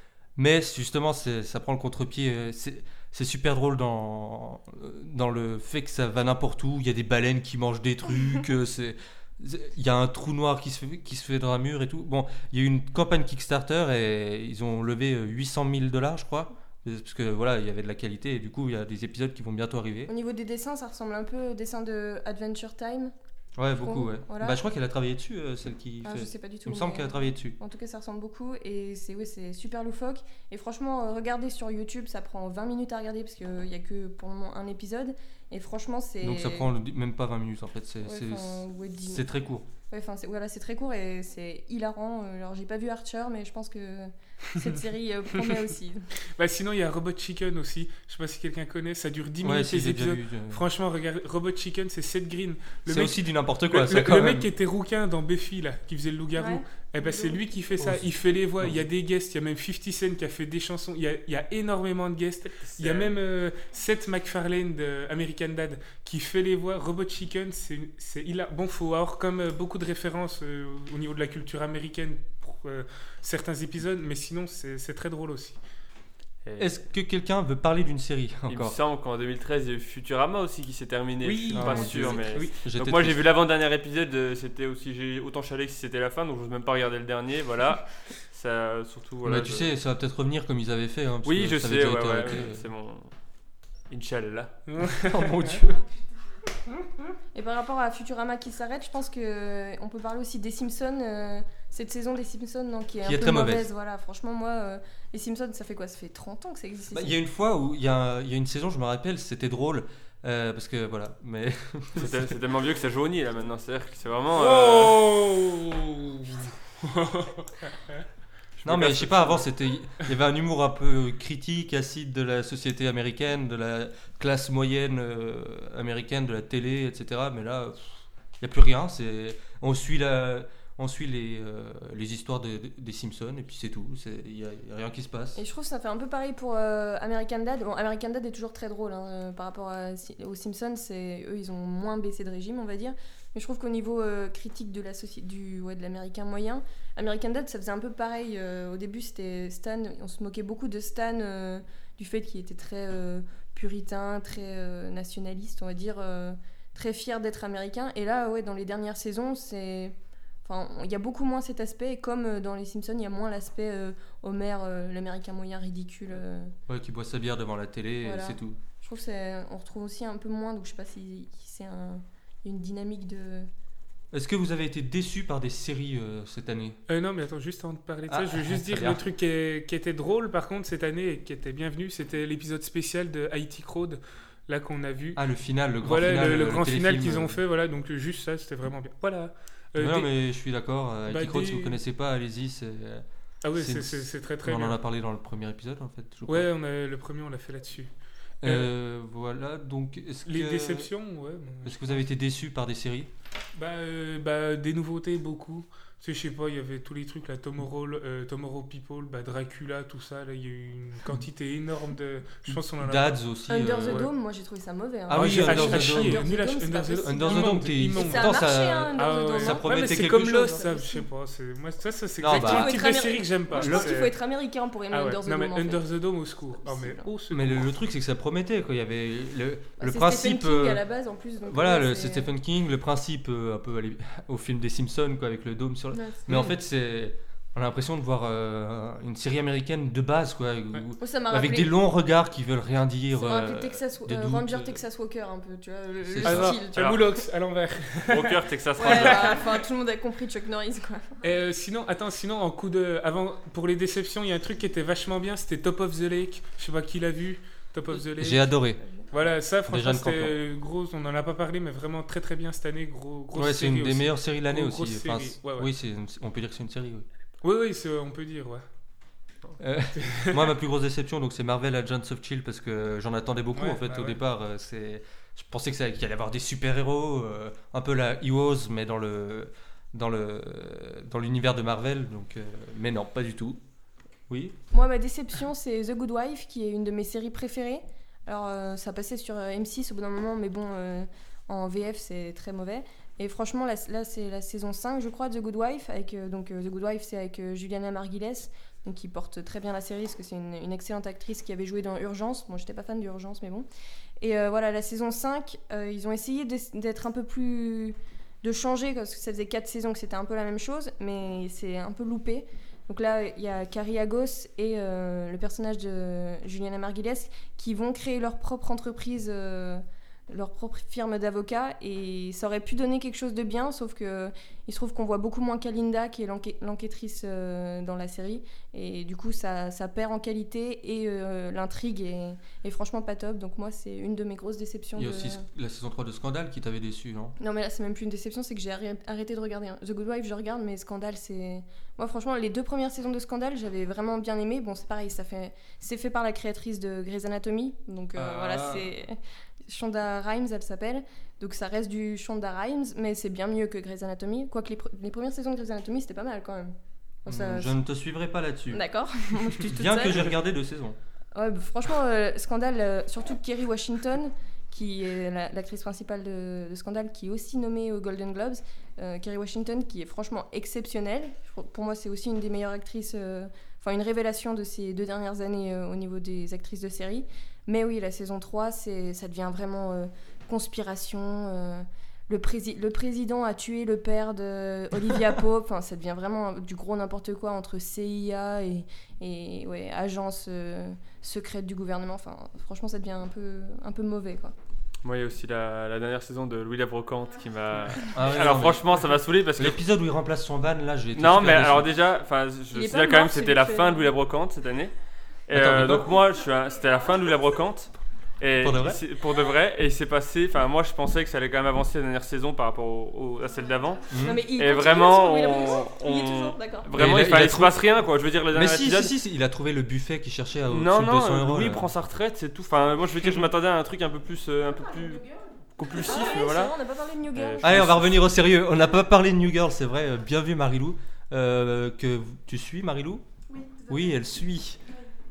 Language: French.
mais c'est- justement, c'est- ça prend le contre-pied, euh, c'est c'est super drôle dans, euh, dans le fait que ça va n'importe où, il y a des baleines qui mangent des trucs, euh, c'est... c'est- Il y a un trou noir qui se, fait, qui se fait dans un mur et tout. Bon, il y a eu une campagne Kickstarter et ils ont levé euh, 800 000 dollars, je crois. Euh, Parce que voilà, il y avait de la qualité et du coup, il y a des épisodes qui vont bientôt arriver. Au niveau des dessins, ça ressemble un peu au dessin de Adventure Time. Ouais, trouve, beaucoup, ouais. voilà. Bah, je crois qu'elle a travaillé dessus, euh, celle qui Ah, fait. je sais pas du tout. Il me semble mais- qu'elle a travaillé dessus. En tout cas, ça ressemble beaucoup et c'est oui, c'est super loufoque. Et franchement, euh, regardez sur YouTube, ça prend 20 minutes à regarder parce qu'il n'y a que pour le moment un épisode. Et franchement, c'est. Donc ça prend le- même pas 20 minutes en fait, c'est Ouais, c'est- enfin, ouais, dix- c'est très court. Ouais, enfin, c'est, voilà, c'est très court et c'est hilarant. Euh, Alors, j'ai pas vu Archer, mais je pense que cette série euh, promet aussi. Bah, sinon, il y a Robot Chicken aussi. Je sais pas si quelqu'un connaît, ça dure 10 Ouais, minutes si les j'ai bien épisodes. vu. euh, Franchement, regarde, Robot Chicken, c'est Seth Green. Le C'est mec- aussi du n'importe quoi, le, ça le- quand le même. mec qui était rouquin dans Buffy, là, qui faisait le loup-garou, Ouais. eh ben, c'est lui qui fait ça. Il fait les voix. Il y a des guests. Il y a même 50 Cent qui a fait des chansons. Il y a, il y a énormément de guests. Il y a même euh, Seth MacFarlane de American Dad qui fait les voix. Robot Chicken, c'est c'est hilar- Bon, faut avoir comme euh, beaucoup de références euh, au niveau de la culture américaine pour euh, certains épisodes, mais sinon, c'est c'est très drôle aussi. Et Est-ce que quelqu'un veut parler d'une série Il me encore semble qu'en 2013, il y a eu Futurama aussi qui s'est terminé. Oui, je suis ah, pas mon sûr, Dieu. mais. Oui. J'étais Donc moi j'ai triste. vu l'avant-dernier épisode, euh, c'était aussi j'ai autant chialé que si c'était la fin, donc je n'ose même pas regarder le dernier, voilà. Ça surtout voilà. Bah, tu je- sais, ça va peut-être revenir comme ils avaient fait. hein, parce Oui, que je ça sais, avait déjà ouais, été ouais, arrêté. euh. ouais, c'est mon Inch'Allah. oh mon dieu. Et par rapport à Futurama qui s'arrête, je pense que euh, on peut parler aussi des Simpsons. euh, cette saison des Simpsons, non, qui est, Qui un est peu très mauvaise. mauvaise. Voilà, franchement, moi, euh, les Simpsons, ça fait quoi Ça fait 30 ans que ça existe. les Bah, Il y a une fois où il y a, il y a une saison, je me rappelle, c'était drôle euh, parce que voilà, mais C'est tel- c'est tellement vieux que ça jaunit là maintenant, c'est-à-dire que c'est vraiment. euh, Oh je Non, me mais je casse sais le pas, cul. avant, c'était il y avait un humour un peu critique, acide de la société américaine, de la classe moyenne euh, américaine, de la télé, etc. Mais là, pff, il n'y a plus rien. C'est On suit, la, on suit les, euh, les histoires de- de- des Simpsons et puis c'est tout. C'est- Il n'y a, il y a rien qui se passe. Et je trouve que ça fait un peu pareil pour euh, American Dad. Bon, American Dad est toujours très drôle hein, euh, par rapport à Si- aux Simpsons. C'est eux, ils ont moins baissé de régime, on va dire. Mais je trouve qu'au niveau euh, critique de la soci- du ouais, de l'américain moyen, American Dad, ça faisait un peu pareil. euh, au début, c'était Stan. On se moquait beaucoup de Stan. euh, du fait qu'il était très euh, puritain, très euh, nationaliste, on va dire, euh, très fier d'être américain. Et là, ouais, dans les dernières saisons, c'est. Enfin, on- il y a beaucoup moins cet aspect, et comme euh, dans Les Simpsons, il y a moins l'aspect euh, Homer, euh, l'américain moyen ridicule. euh. Ouais, qui boit sa bière devant la télé, et Voilà. c'est tout. Je trouve qu'on retrouve aussi un peu moins, donc je sais pas si si c'est un- une dynamique de. Est-ce que vous avez été déçu par des séries euh, cette année Euh, non, mais attends, juste avant de parler de Ah, ça, je veux juste très dire bien. le truc qui, est- qui était drôle par contre cette année et qui était bienvenu, c'était l'épisode spécial de Haiti Crowd, là qu'on a vu. Ah, le final, le grand voilà final. le, le euh, grand final téléfilm, qu'ils euh. ont fait, voilà, donc euh, juste ça, c'était vraiment bien. Voilà. Euh, non, des- mais je suis d'accord. Euh, Bah, Heidi Crowd, des- si vous connaissez pas, allez-y. c'est- Ah oui, c'est- c'est c'est- c'est très très On en bien. a parlé dans le premier épisode, en fait. je crois. Ouais, on a, le premier on l'a fait là-dessus. Euh, voilà, donc. Est-ce Les que... déceptions, ouais. bon. Est-ce que vous avez été déçu par des séries Bah, euh, bah, des nouveautés, beaucoup. Tu sais, je sais pas, il y avait tous les trucs, là, Tomorrow, euh, Tomorrow People, bah, Dracula, tout ça, là, il y a eu une quantité énorme de... Je pense qu'on en a... Dads aussi. Under the euh, ouais. Dome, moi j'ai trouvé ça mauvais. hein. Ah oui, j'ai Under à- the à chier, Dome. nul à chier, Under the Dome, c'est pas Under the immonde, Dome, t'es- immonde. Et ça a Pourtant, marché, ça- hein, Under the Ah ouais, Dome. hein. ça Ouais, mais promettait c'est quelque comme chose, Lost, hein. ça, je sais pas. c'est- Moi, ça, ça c'est Non, exactement bah. le type de série que j'aime pas. Je pense qu'il C'est- faut être américain pour aimer Ah ouais, Under the Non, Dome. mais en fait. Under the Dome, au secours. Ah, mais C'est au secours. Mais le, le truc, c'est que ça promettait. Quoi. Il y avait le, Bah, le c'est principe. Stephen King euh, à la base en plus. donc voilà, ouais, le- c'est- c'est Stephen King. Le principe, euh, un peu à l'é- au film des Simpsons, quoi, avec le dôme sur. la- Ouais, c'est- Mais en fait, c'est. On a l'impression de voir euh, une série américaine de base, quoi, où- Oh, ça m'a avec rappelé- des longs regards qui veulent rien ça dire. m'a rappelé euh, Texas, des euh, doutes, Ranger euh. Texas Walker un peu, tu vois, le, le C'est style. ça. Ah Alors, tu vois. vois. Moulox, à l'envers. Broker, Texas Ouais, Ranger. bah, enfin tout le monde a compris Chuck Norris quoi. Et, euh, sinon, attends, sinon, en coup de. Avant, pour les déceptions, il y a un truc qui était vachement bien, c'était Top of the Lake. Je sais pas qui l'a vu. Top of the Lake. J'ai adoré. Voilà, ça, Déjà franchement, le c'était campion. euh, gros. On en a pas parlé, mais vraiment très très bien cette année. Gros, gros. Ouais, c'est une des meilleures séries de l'année Gros- aussi. grosse Enfin, série. c'est- Ouais, ouais. Oui, c'est une- on peut dire que c'est une série. oui. Oui, oui, c'est- on peut dire, ouais. Moi, ma plus grosse déception, donc c'est Marvel Agents of Chill parce que j'en attendais beaucoup Ouais, en fait bah au ouais. départ. euh, C'est, je pensais que ça qu'il allait y avoir des super héros, un peu la Heroes mais dans le dans le dans l'univers de Marvel. Donc, euh, mais non, pas du tout. Oui. Moi ma déception c'est The Good Wife qui est une de mes séries préférées. Alors euh, ça passait sur euh, M6 au bout d'un moment mais bon euh, en VF c'est très mauvais. Et franchement là, là, c'est la saison 5 je crois de The Good Wife avec euh, donc euh, The Good Wife c'est avec euh, Juliana Margulies donc qui porte très bien la série parce que c'est une, une excellente actrice qui avait joué dans Urgence. Bon, j'étais pas fan d'Urgence, mais bon. Et euh, voilà, la saison 5, euh, ils ont essayé d'ess- d'être un peu plus. de changer, parce que ça faisait 4 saisons que c'était un peu la même chose, mais c'est un peu loupé. Donc là, il y a Carrie Agos et euh, le personnage de Juliana Margulies qui vont créer leur propre entreprise. euh, leur propre firme d'avocats et ça aurait pu donner quelque chose de bien sauf que il se trouve qu'on voit beaucoup moins Kalinda qui est l'enquê- l'enquêtrice euh, dans la série et du coup, ça, ça perd en qualité et euh, l'intrigue est, est franchement pas top. Donc moi, c'est une de mes grosses déceptions. Il y a de- aussi la saison 3 de Scandale qui t'avait déçu, hein. non Non mais là, c'est même plus une déception, c'est que j'ai arrê- arrêté de regarder. hein. The Good Wife, je regarde, mais Scandale, c'est... Moi, franchement, les deux premières saisons de Scandale, j'avais vraiment bien aimé. Bon, c'est pareil, ça fait... c'est fait par la créatrice de Grey's Anatomy. Donc euh, Ah. voilà, c'est... Shonda Rhimes, elle s'appelle. Donc ça reste du Shonda Rhimes, mais c'est bien mieux que Grey's Anatomy. Quoique les, pr- les premières saisons de Grey's Anatomy, c'était pas mal quand même. Bon, Oh, ça- Hum, Je ne te suivrai pas là-dessus. D'accord. Je suis toute Bien que seule. j'ai regardé deux saisons. Ouais, bah, franchement, euh, Scandale, euh, surtout Kerry Washington, qui est la- l'actrice principale de, de Scandale, qui est aussi nommée aux Golden Globes. Euh, Kerry Washington, qui est franchement exceptionnelle. Je crois- Pour moi, c'est aussi une des meilleures actrices, euh, enfin une révélation de ces deux dernières années euh, au niveau des actrices de série. Mais oui, la saison 3, c'est- ça devient vraiment euh, conspiration. euh, le, prési- le président a tué le père de Olivia Pope. Enfin, ça devient vraiment du gros n'importe quoi entre CIA et, et ouais, agence euh, secrète du gouvernement. Enfin, franchement, ça devient un peu, un peu mauvais, quoi. Moi, il y a aussi la, la dernière saison de Louis la Brocante qui m'a. Ah ouais, non, alors, mais franchement, ça m'a saoulé parce que. l'épisode où il remplace son van, là, j'ai été Non, super mais déçu. alors déjà, enfin, je Il est sais pas quand mort, même, c'était celui la qui fait- fin de Louis la Brocante cette année. Et, Attends, euh, mais donc donc- moi, je suis un- c'était la fin de Louis la Brocante. Et Pour de vrai il s'est- pour de vrai, et il s'est passé. Enfin, moi, je pensais que ça allait quand même avancer la dernière saison par rapport au- au- à celle d'avant. Mhm. mais il Et continue vraiment, sur Will on- Robinson Il est on- toujours, d'accord. Vraiment, il a- il, il fallait- a il se trou- passe rien, quoi. Je veux dire, le Hmm. Mais dernier si, épisode. si, si, si, il a trouvé le buffet qu'il cherchait à au-dessus Non, de 200 non, euros. Louis là. prend sa retraite, c'est tout. Enfin, moi, je veux dire, je m'attendais à un truc un peu plus, euh, un peu plus compulsif, Ah ouais, mais c'est voilà. vrai, on n'a pas parlé de New Euh, Girl. Allez, on va revenir au sérieux. On n'a pas parlé de New Girl, c'est vrai. Euh, Bien vu, Marilou. Euh, que v- tu suis, Marilou Oui, Oui, elle suit.